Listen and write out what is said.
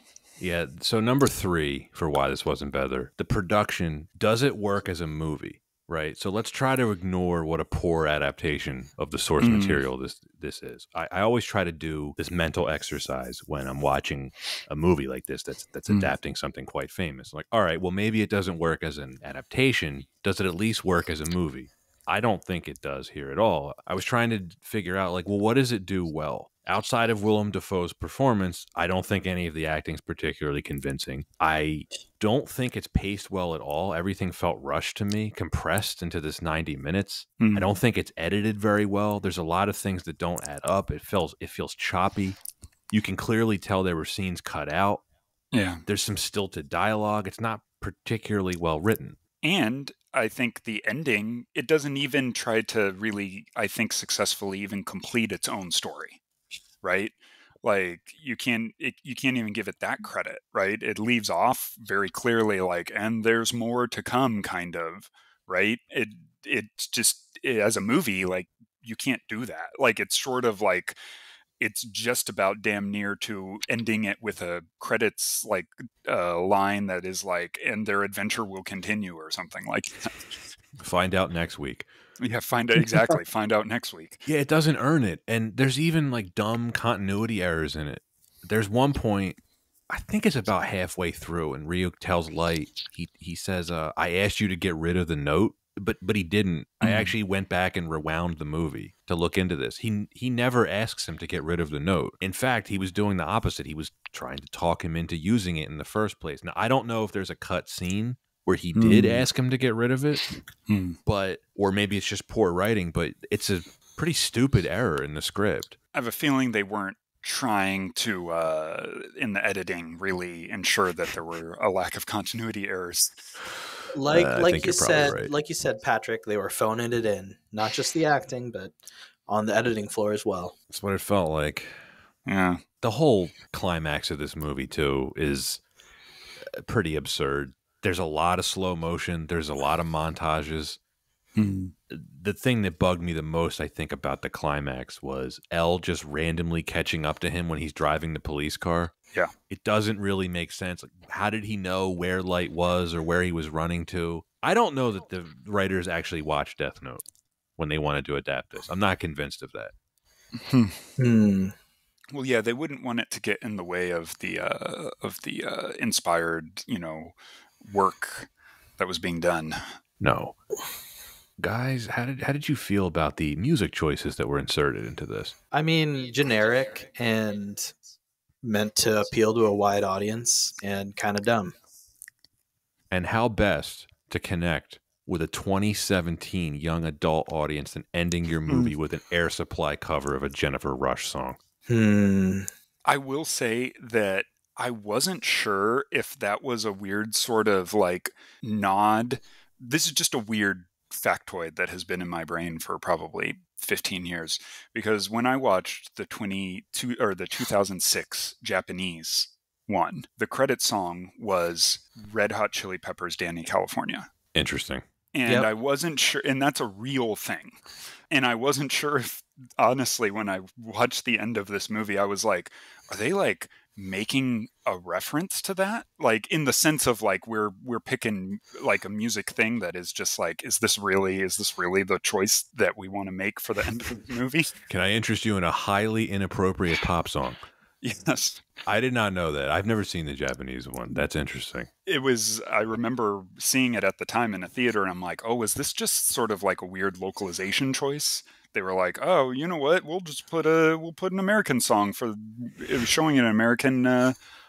Yeah. So number three for why this wasn't better, the production does it work as a movie, right? So let's try to ignore what a poor adaptation of the source Mm. material this this is. I, I always try to do this mental exercise when I'm watching a movie like this that's that's Mm. adapting something quite famous. Like, all right, well maybe it doesn't work as an adaptation. Does it at least work as a movie? I don't think it does here at all. I was trying to figure out like, well, what does it do well? Outside of Willem Dafoe's performance, I don't think any of the acting's particularly convincing. I don't think it's paced well at all. Everything felt rushed to me, compressed into this 90 minutes. Hmm. I don't think it's edited very well. There's a lot of things that don't add up. It feels it feels choppy. You can clearly tell there were scenes cut out. Yeah. There's some stilted dialogue. It's not particularly well written. And I think the ending, it doesn't even try to really, I think, successfully even complete its own story, right? Like you can't, it, you can't even give it that credit, right? It leaves off very clearly, like, and there's more to come, kind of, right? It, it's just it, as a movie, like you can't do that. Like it's sort of like it's just about damn near to ending it with a credits like uh, line that is like, and their adventure will continue or something like. That. Find out next week. Yeah, find out exactly. find out next week. Yeah, it doesn't earn it. And there's even like dumb continuity errors in it. There's one point, I think it's about halfway through, and Ryuk tells Light, he he says, uh, I asked you to get rid of the note, but but he didn't. I Mhm. actually went back and rewound the movie to look into this. He he never asks him to get rid of the note. In fact, he was doing the opposite. He was trying to talk him into using it in the first place. Now I don't know if there's a cut scene where he did Hmm. ask him to get rid of it, Hmm. but or maybe it's just poor writing, but it's a pretty stupid error in the script. I have a feeling they weren't trying to, uh, in the editing, really ensure that there were a lack of continuity errors. Like Uh, like you said right. like you said patrick they were phoning it in not just the acting but on the editing floor as well That's what it felt like. Yeah. The whole climax of this movie too is uh, pretty absurd. There's a lot of slow motion, there's a lot of montages. Hmm. The thing that bugged me the most, I think, about the climax was L just randomly catching up to him when he's driving the police car. Yeah. It doesn't really make sense. Like, how did he know where Light was or where he was running to? I don't know that the writers actually watched Death Note when they wanted to adapt this. I'm not convinced of that. hmm. Well, yeah, they wouldn't want it to get in the way of the uh, of the uh, inspired, you know, work that was being done. No. Guys, how did how did you feel about the music choices that were inserted into this? i mean generic and meant to appeal to a wide audience and kind of dumb And how best to connect with a 2017 young adult audience than ending your movie with an Air Supply cover of a Jennifer Rush song? hmm. I will say that I wasn't sure if that was a weird sort of like nod. This is just a weird factoid that has been in my brain for probably 15 years because when I watched the 22 or the 2006 Japanese one, the credit song was Red Hot Chili Peppers Dani California. Interesting. And Yep. I wasn't sure and that's a real thing. And I wasn't sure if honestly when I watched the end of this movie I was like are they like making a reference to that like in the sense of like we're we're picking like a music thing that is just like is this really is this really the choice that we want to make for the end of the movie Can I interest you in a highly inappropriate pop song? yes I did not know that. I've never seen the Japanese one. That's interesting. it was i remember seeing it at the time in a theater and i'm like oh is this just sort of like a weird localization choice they were like oh you know what? We'll just put a we'll put an american song for it was showing in american uh,